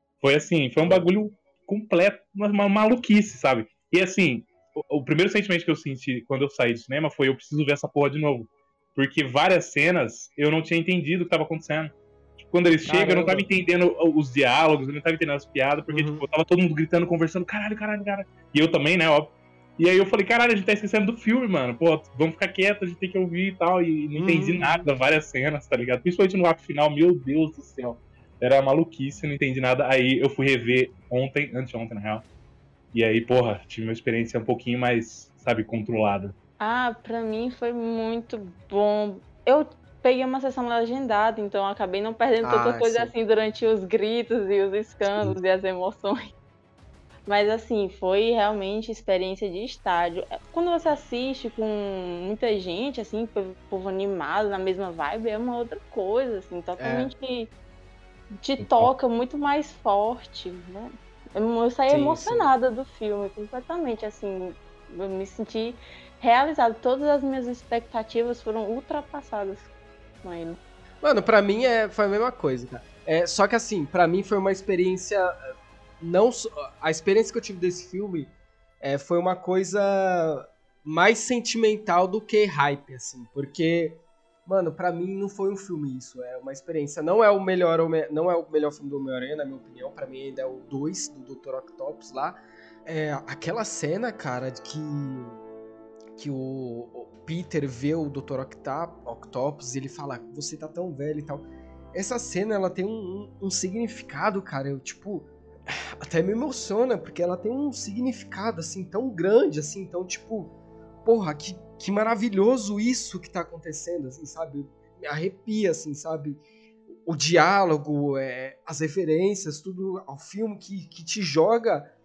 Foi assim, foi um bagulho completo, uma, uma maluquice, sabe? E assim, o, primeiro sentimento que eu senti quando eu saí do cinema foi eu preciso ver essa porra de novo. Porque várias cenas eu não tinha entendido o que estava acontecendo. Quando eles chegam, eu não tava entendendo os diálogos, eu não tava entendendo as piadas, porque uhum. tipo, tava todo mundo gritando, conversando, caralho, caralho, caralho. E eu também, né, óbvio. E aí eu falei, caralho, a gente tá esquecendo do filme, mano. Pô, vamos ficar quieto, a gente tem que ouvir e tal. E não entendi uhum. nada, várias cenas, tá ligado? Principalmente no ato final, meu Deus do céu. Era maluquice, não entendi nada. Aí eu fui rever ontem, anteontem, na real. E aí, porra, tive uma experiência um pouquinho mais, sabe, controlada. Ah, pra mim foi muito bom. Eu peguei uma sessão legendada, então acabei não perdendo tanta ah, coisa sim. assim durante os gritos e os escândalos sim. e as emoções. Mas assim, foi realmente experiência de estádio. Quando você assiste com muita gente, assim, povo animado, na mesma vibe, é uma outra coisa, assim, totalmente é. te então. toca muito mais forte, né? Eu saí sim, emocionada do filme, completamente, assim, eu me senti realizado. Todas as minhas expectativas foram ultrapassadas ele. Mano, pra mim é, foi a mesma coisa, cara. É, só que assim, pra mim foi uma experiência. Não, a experiência que eu tive desse filme é, foi uma coisa mais sentimental do que hype, assim, porque Mano, para mim não foi um filme isso, é uma experiência. Não é o melhor, não é o melhor filme do Homem-Aranha, na minha opinião. para mim ainda é o 2 do Dr. Octopus lá. É, aquela cena, cara, que que o, Peter vê o Dr. Octopus e ele fala: "Você tá tão velho" e tal. Essa cena ela tem um, um, um significado, cara. Eu tipo até me emociona porque ela tem um significado assim tão grande, assim, tão tipo, porra, que que maravilhoso isso que tá acontecendo, assim, sabe? Me arrepia, assim, sabe? O diálogo, é, as referências, tudo ao filme que, que te joga